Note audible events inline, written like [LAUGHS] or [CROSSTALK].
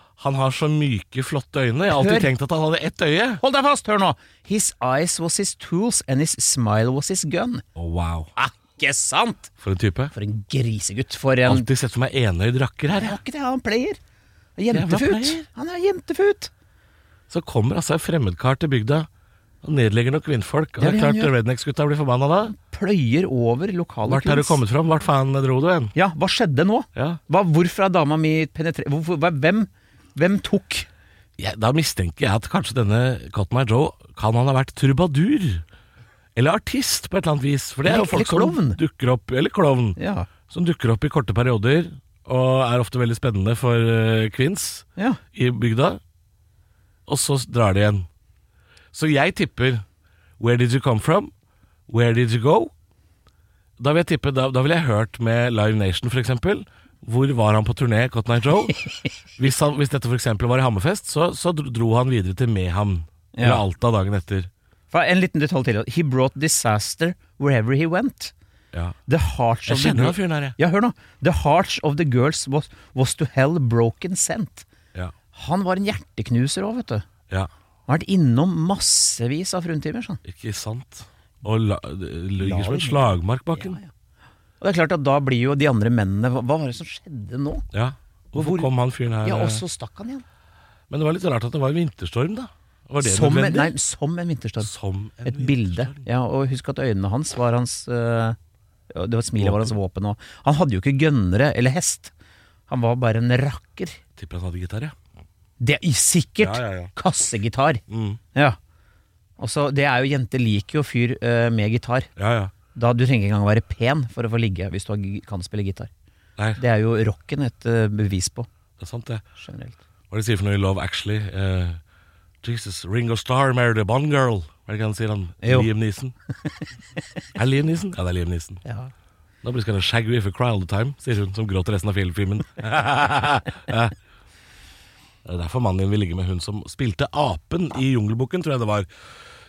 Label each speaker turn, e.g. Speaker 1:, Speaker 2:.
Speaker 1: Han har så myke, flotte øyne. Jeg har
Speaker 2: [LAUGHS]
Speaker 1: alltid
Speaker 2: Hør.
Speaker 1: tenkt at han hadde ett øye.
Speaker 2: Hold deg fast, hør nå! His eyes was his tools, and his smile was his gun.
Speaker 1: Å, wow.
Speaker 2: Ah, ikke sant?
Speaker 1: For en type.
Speaker 2: For en grisegutt. For en
Speaker 1: Alltid sett for meg enøyd rakker her.
Speaker 2: Det
Speaker 1: jeg.
Speaker 2: var ikke det, han player. Han er
Speaker 1: Jævla
Speaker 2: Jentefut.
Speaker 1: player.
Speaker 2: Han er jentefut.
Speaker 1: Så kommer altså en fremmedkar til bygda og nedlegger noen kvinnfolk. Og
Speaker 2: Det er
Speaker 1: det er
Speaker 2: det han
Speaker 1: klart
Speaker 2: gjør.
Speaker 1: rednecks-gutta blir forbanna da.
Speaker 2: Pløyer over lokale
Speaker 1: Hvert har du
Speaker 2: kunst.
Speaker 1: kommet fram? Hvert faen dro du hen?
Speaker 2: Ja, hva skjedde nå?
Speaker 1: Ja.
Speaker 2: Hva, hvorfor er dama mi penetrert hvorfor, hva- hvem, hvem tok
Speaker 1: Jeg- da mistenker jeg at kanskje denne Cotton Eye Joe kan han ha vært trubadur. Eller artist, på et eller annet vis. For det er jo
Speaker 2: Eller-
Speaker 1: folk
Speaker 2: eller
Speaker 1: som
Speaker 2: klovn.
Speaker 1: dukker opp Eller klovn.
Speaker 2: Ja.
Speaker 1: Som dukker opp i korte perioder, og er ofte veldig spennende for eh, kvinns.
Speaker 2: ja.
Speaker 1: i bygda, og så drar de igjen. Så jeg tipper Where did you come from? Where did you go? Da vil jeg tippe, da, da ville jeg hørt med Live Nation f.eks. Hvor var han på turné, Cotton Eye Joe? Hvis, han, hvis dette f.eks. var i Hammerfest, så, så dro- dro han videre til Mehamn.
Speaker 2: Ja.
Speaker 1: Eller Alta dagen etter.
Speaker 2: For En liten detalj til. He brought disaster wherever he went.
Speaker 1: Ja.
Speaker 2: The hearts
Speaker 1: Jeg
Speaker 2: of the
Speaker 1: kjenner
Speaker 2: girl-
Speaker 1: han fyren her, jeg.
Speaker 2: Ja, hør nå. The hearts of the girls was, was to hell broken sent.
Speaker 1: Ja.
Speaker 2: Han var en hjerteknuser òg, vet du.
Speaker 1: ja.
Speaker 2: Han har vært innom massevis av fruntimer. Sånn.
Speaker 1: Ikke sant? Og la, det ligger som en slagmark bak den.
Speaker 2: Og det er klart at da blir jo de andre mennene Hva, hva var det som skjedde nå?
Speaker 1: Ja. Hvorfor
Speaker 2: Hvor-
Speaker 1: kom han fyren her?
Speaker 2: Ja,
Speaker 1: eh?
Speaker 2: og så stakk han igjen.
Speaker 1: Men det var litt rart at det var en vinterstorm, da. Var det
Speaker 2: Som en,
Speaker 1: nødvendig?
Speaker 2: nei, som en vinterstorm.
Speaker 1: Som en
Speaker 2: Et bilde.
Speaker 1: vinterstorm.
Speaker 2: Ja, og husk at øynene hans var hans øh, ja, Det var Smilet var hans våpen òg. Han hadde jo ikke gønnere eller hest. Han var bare en rakker.
Speaker 1: Tipper han hadde gitar, ja.
Speaker 2: Det er sikkert!
Speaker 1: Ja, ja, ja.
Speaker 2: Kassegitar.
Speaker 1: Mm.
Speaker 2: Ja. Og så, det er jo Jenter liker jo fyr øh, med gitar.
Speaker 1: Ja, ja.
Speaker 2: Da Du trenger ikke engang å være pen for å få ligge hvis du har gi- kan spille gitar.
Speaker 1: Nei,
Speaker 2: Det er jo rocken et øh, bevis på,
Speaker 1: det er sant, det.
Speaker 2: generelt.
Speaker 1: Hva er det de sier for noe i Love Actually? Eh, Jesus, Ringo Starr married a Bond girl. Hva er det ikke han sier, han?
Speaker 2: Jo.
Speaker 1: Liam
Speaker 2: [LAUGHS]
Speaker 1: Neeson. er det Liam Neeson? Ja, det er Liam Neeson.
Speaker 2: Ja.
Speaker 1: Nobody's gonna shag you if you cry all the time, sier hun, som gråter resten av hele filmen. Ja. Det er derfor mannen din vil ligge med hun som spilte apen i Jungelboken, tror jeg det var.